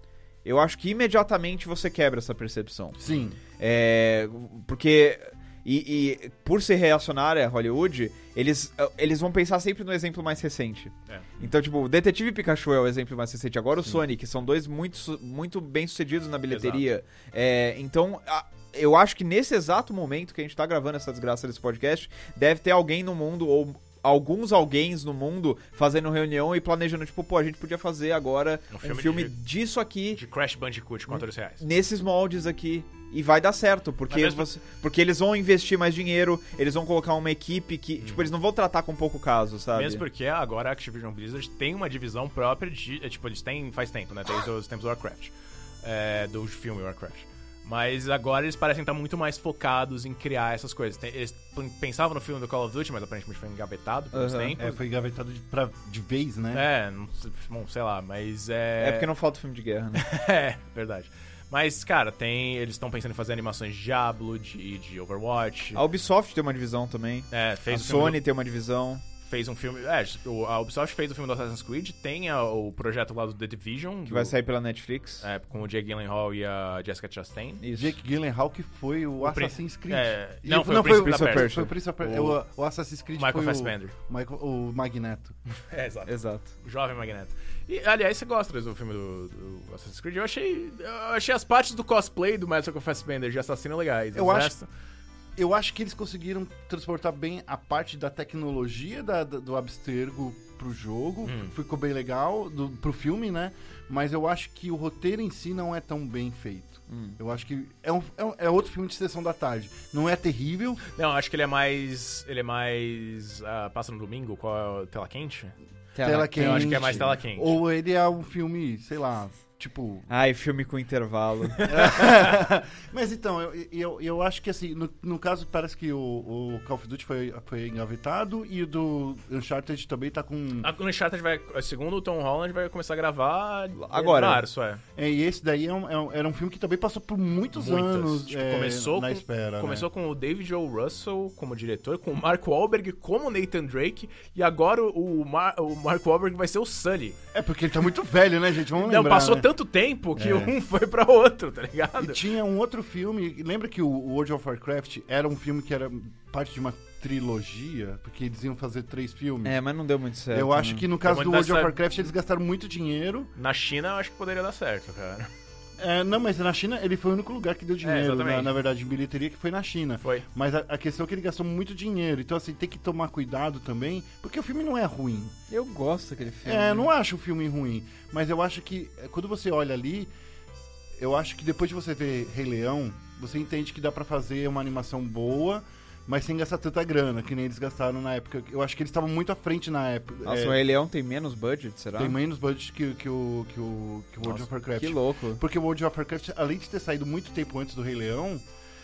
eu acho que imediatamente você quebra essa percepção. Sim. É, porque. E, e por ser reacionária a Hollywood, eles, eles vão pensar sempre no exemplo mais recente. É. Então, tipo, o Detetive Pikachu é o exemplo mais recente. Agora o Sonic, são dois muito, su- muito bem sucedidos na bilheteria. É, então, a- eu acho que nesse exato momento que a gente tá gravando essa desgraça desse podcast, deve ter alguém no mundo, ou alguns alguéms no mundo, fazendo reunião e planejando, tipo, pô, a gente podia fazer agora Um um filme filme, de- disso aqui De Crash Bandicoot, 400 reais. nesses moldes aqui. E vai dar certo, porque, Mas mesmo- você- porque eles vão investir mais dinheiro, eles vão colocar uma equipe que. Tipo, eles não vão tratar com pouco caso, sabe? Mesmo porque agora a Activision Blizzard tem uma divisão própria de. é, Tipo, eles têm faz tempo, né? Desde os tempos do Warcraft. É, do filme Warcraft. Mas agora eles parecem estar muito mais focados em criar essas coisas. Tem- eles p- pensavam no filme do Call of Duty, mas aparentemente foi engavetado pelos Aham. tempos. É, foi gavetado de, pra- de vez, né? É, não sei- bom, sei lá, mas é. É porque não falta filme de guerra, né? É, verdade. Mas, cara, tem. Eles estão pensando em fazer animações de Diablo, de, de Overwatch. A Ubisoft tem uma divisão também. É, fez a o filme Sony tem uma divisão. do- fez um filme. É, o- a Ubisoft fez o filme do Assassin's Creed, tem a- o projeto lá do The Division. Que vai sair pela Netflix. É, com o Jake Gyllenhaal e a Jessica Chastain. Isso. Jake Gyllenhaal que foi o, Prin- Assassin's Creed. É, E- não, foi o foi o Príncipe da Pérsia. Foi o Prince of Persia. O- O, o Assassin's Creed Michael foi Fassbender. O, Michael- o Magneto. É, exato. Exato. O jovem Magneto. E, aliás, você gosta do filme do, do Assassin's Creed? Eu achei, eu achei as partes do cosplay do Michael Fassbender de assassino legais. Eu O acho- resto- Eu acho que eles conseguiram transportar bem a parte da tecnologia da- da- do abstergo pro jogo. Hum. Ficou bem legal, do, pro filme, né? Mas eu acho que o roteiro em si não é tão bem feito. Hum. Eu acho que é, um- é um- é outro filme de sessão da tarde. Não é terrível, Não, acho que ele é mais. Ele é mais. ah, passa no domingo? Qual é o tela quente? tela quente. Eu acho que é mais tela quente. Ou ele é um filme, sei lá, tipo. Ai, filme com intervalo. Mas então, eu, eu, eu acho que assim, no, no caso parece que o, o Call of Duty foi, foi engavetado e o do Uncharted também tá com. A o Ah, Uncharted vai. Segundo o Tom Holland, vai começar a gravar Agora. Em março, é. É, e esse daí é um- é um- era um filme que também passou por muitos Muitas. anos Tipo, é, começou na com- espera. Começou com o David O. Russell como diretor, com o Mark Wahlberg como Nathan Drake, e agora o, Mar- o Mark Wahlberg vai ser o Sully. né? É porque ele tá muito velho, né, gente? Vamos Não, lembrar, passou né? tanto tempo que É. um foi pra outro, tá E ligado? tinha um outro filme. Lembra que o World of Warcraft era um filme que era parte de uma trilogia? Porque eles iam fazer três filmes. é, mas não deu muito certo. eu acho né? que no caso muito do World dessa- of Warcraft eles gastaram muito dinheiro. Na China, eu acho que poderia dar certo, cara. É, não, mas na China ele foi o único lugar que deu dinheiro, É, exatamente. na, na verdade, em bilheteria, que foi na China. Foi. Mas a, a questão é que ele gastou muito dinheiro, então assim, tem que tomar cuidado também, porque o filme não é ruim. Eu gosto daquele filme. É, não acho o filme ruim, mas eu acho que é, quando você olha ali, eu acho que depois de você ver Rei Leão, você entende que dá pra fazer uma animação boa, mas sem gastar tanta grana, que nem eles gastaram na época. Eu acho que eles estavam muito à frente na época. Nossa, É, o Rei Leão tem menos budget, será? tem menos budget que, que o, que o que o World Nossa, of Warcraft. Que louco. Porque o World of Warcraft, além de ter saído muito tempo antes do Rei Leão,